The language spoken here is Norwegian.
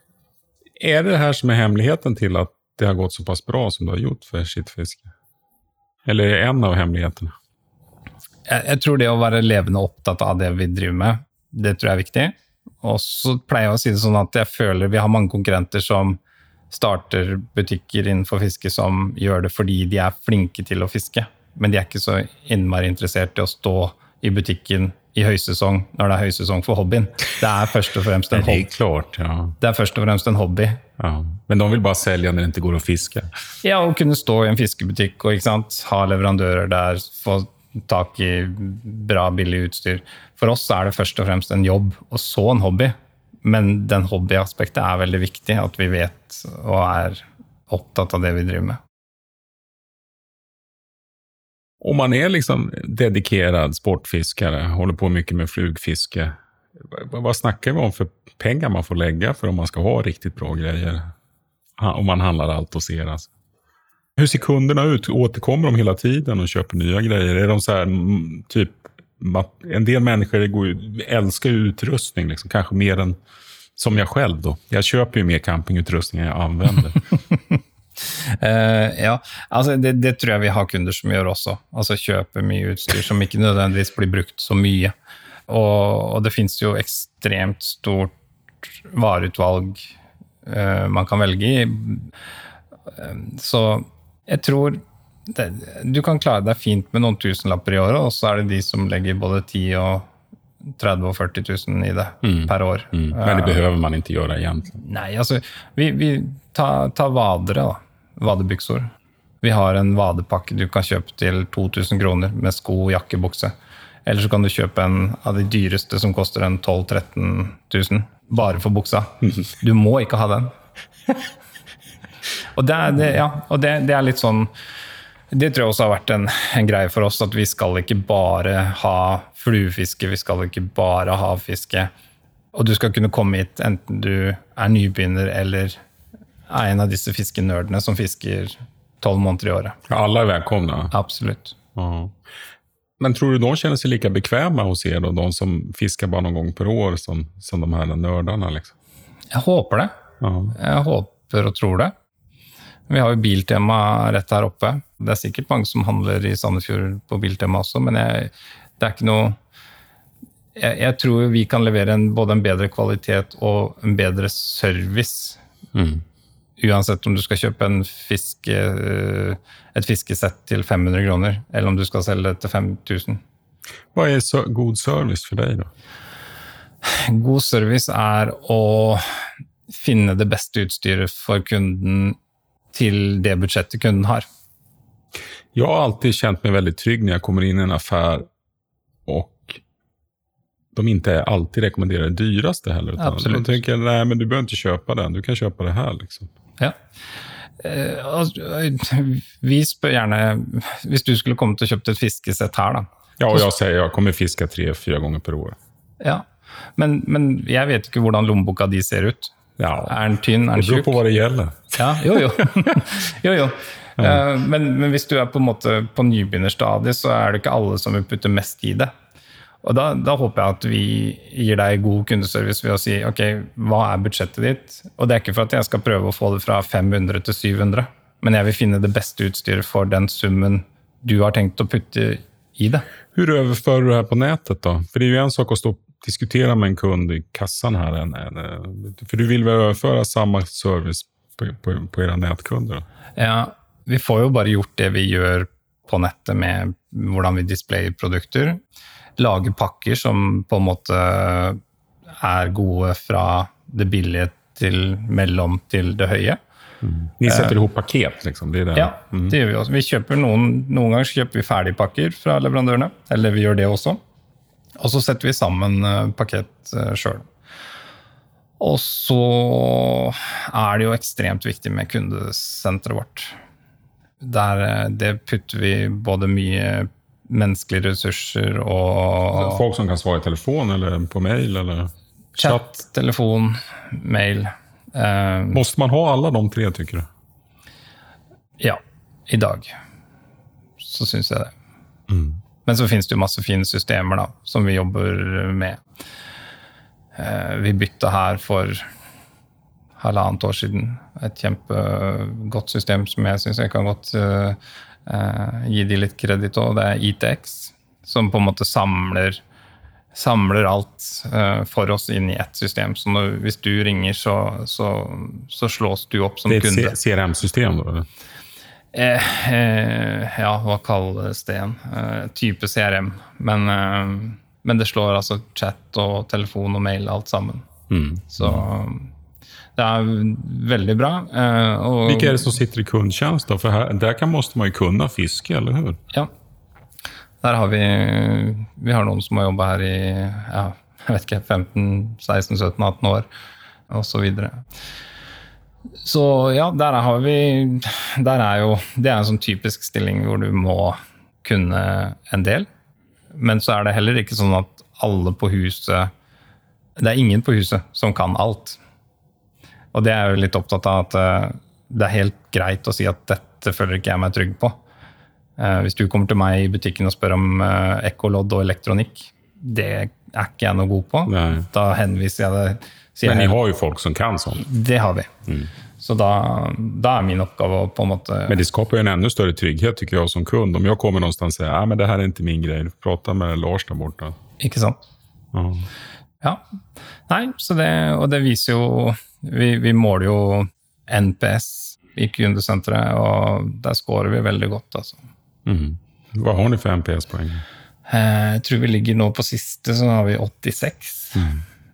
Er det det her som er hemmeligheten til at det har gått såpass bra som det har gjort for skittfiske? Eller er det en av hemmelighetene? Jeg, jeg tror det å være levende opptatt av det vi driver med, det tror jeg er viktig. Og så pleier jeg å si det sånn at jeg føler vi har mange konkurrenter som starter butikker innenfor fiske som gjør det fordi de er flinke til å fiske. Men de er ikke så innmari interessert i å stå i butikken i høysesong når det er høysesong for hobbyen. Det er først og fremst en hobby. Det er, klart, ja. det er først og fremst en hobby. Ja. Men de vil bare selge når det ikke går å fiske? Ja, å kunne stå i en fiskebutikk og ha leverandører der, få tak i bra, billig utstyr. For oss er det først og fremst en jobb, og så en hobby. Men den hobbyaspektet er veldig viktig, at vi vet og er opptatt av det vi driver med. Om man er liksom dedikerad sportfiskere, holder på mye med flugfiske, hva snakker vi om for penger man får legge for om man skal ha riktig bra greier? Om man handler alt hos er. Altså. Hvordan ser kundene ut? Återkommer de hele tiden og kjøper nye greier? Er de så här, typ en del mennesker älskar utrustning, liksom, kanskje mer än som jag själv. Då. Jag köper ju mer campingutrustning än jag använder. uh, ja, altså det, det, tror jeg vi har kunder som gjør også. Altså Kjøper mye utstyr som ikke nødvendigvis blir brukt så mye. Og, og det fins jo ekstremt stort vareutvalg uh, man kan velge i. Uh, så jeg tror det, du kan klare deg fint med noen tusenlapper i året, og så er det de som legger både 10 og 30 og 40 000 i det mm. per år. Mm. Men det behøver man ikke gjøre egentlig? Nei, altså vi, vi tar ta vadere, da. Vadebyksor. Vi har en vadepakke du kan kjøpe til 2000 kroner med sko, jakke, bukse. Eller så kan du kjøpe en av de dyreste som koster en 12 000-13 000, bare for buksa. Du må ikke ha den. Og det, det, ja, og det, det er litt sånn Det tror jeg også har vært en, en, greie for oss, at vi skal ikke bare ha fluefiske, vi skal ikke bare ha havfiske. Og du skal kunne komme hit enten du er nybegynner eller er en av disse fiskenerdene som fisker tolv måneder i året. Alle er velkomne? Absolutt. Ja. Men tror du de kjenner seg like bekvemme hos dere, de som fisker bare noen gang per år, som, som de her nerdene? Liksom? Jeg håper det. Ja. Jeg håper og tror det. Vi har jo Biltema rett her oppe. Det er sikkert mange som handler i Sandefjord på Biltema også, men jeg, det er ikke noe jeg, jeg, tror vi kan levere en, både en bedre kvalitet og en bedre service. Mm. Uansett om du skal kjøpe fiske, et fiskesett til 500 kroner, eller om du skal selge det til 5000. Hva er så god service for deg, da? God service er å finne det beste utstyret for kunden til det budsjettet kunden har. Jeg har alltid kjent meg veldig trygg når jeg kommer inn i en affær de ikke alltid rekommenderer det dyreste heller. Absolutt. De tenker nei, men du behöver ikke kjøpe den, du kan kjøpe det her. Liksom. Ja. Eh, vi spør gjerne Hvis du skulle kommet og kjøpt et fiskesett her, da. Ja, og jeg sier jeg kommer fiske tre-fire ganger per år. Ja, men, men, jeg vet ikke hvordan lommeboka di ser ut. Ja. Er den tynn? Er den tjukk? Det beror på hva det gjelder. Ja, jo, jo. jo, jo. Ja. Eh, men, men, hvis du er på, en måte på nybegynnerstadiet, så er det ikke alle som vil putte mest i det. Og da, da, håper jeg at vi gir deg god kundeservice ved å si ok, hva er budsjettet ditt? Og det er ikke for at jeg skal prøve å få det fra 500 til 700, men jeg vil finne det beste utstyret for den summen du har tenkt å putte i det. Hvordan overfører du det her på nettet, da? For det er jo en sak å stå diskutere med en kund i kassan her. För du vil vel overføre samme service på, på, på era nätkunder? Ja, vi får jo bare gjort det vi gjør på nettet med hvordan vi displayer produkter. Lage pakker som på en måte er gode fra det billige til mellom til det høye. Mm. Ni setter ihop paket, liksom? Det det. Ja, mm. det gjør vi også. Vi kjøper noen, noen ganger kjøper vi ferdigpakker fra leverandørene. Eller vi gjør det også. Og så setter vi sammen eh, pakket eh, sjøl. Og så er det jo ekstremt viktig med kundesenteret vårt. Der eh, det putter vi både mye menneskelige ressurser og Folk som kan svare i telefon eller på mail? eller Chat, chat telefon, mail. Eh, Måste man ha alle de tre, tykker du? Ja. I dag så syns jeg det. Mm. Men så finnes det jo masse fine systemer da, som vi jobber med. Eh, vi bytta her for halvannet år siden. Et kjempegodt system som jeg syns jeg kan godt uh, gi de litt kreditt òg. Det er ITX, som på en måte samler, samler alt eh, for oss inn i ett system. Så når, hvis du ringer, så, så, så, slås du opp som kunde. Det er et CRM-system? Eh, eh, ja, hva kalles det igjen? Eh, type CRM. Men, eh, men, det slår altså chat og telefon og mail alt sammen. Mm. Så det er veldig bra. Eh, og, Hvilke er det som sitter i kundtjenest? For her, der kan, måste man jo kunne fiske, eller hur? Ja. Der har vi, vi har noen som har jobba her i ja, jeg vet ikke, 15-16-17-18 år, osv. Så ja, der har vi der er jo, Det er en sånn typisk stilling hvor du må kunne en del. Men så er det heller ikke sånn at alle på huset Det er ingen på huset som kan alt. Og det er jeg jo litt opptatt av at eh, det er helt greit å si at dette føler ikke jeg meg trygg på. Eh, hvis du kommer til meg i butikken og spør om eh, ekkolodd og elektronikk, det er ikke jeg noe god på. Nei. Da henviser jeg det men vi har jo folk som kan sånn. Det har vi. Mm. Så da, da, er min oppgave å på en måte Men det skaper jo en enda større trygghet tycker jeg, som kund. Om jeg kommer noe og sier at det her er ikke min greie, prate med Lars der borte. Ikke sant. Uh. Ja. Nei, så det, og det viser jo Vi, vi måler jo NPS i kundesenteret, og der scorer vi veldig godt, altså. Mm. Hva har dere for NPS-poeng? Eh, jeg tror vi ligger nå på siste, så har vi 86. Mm.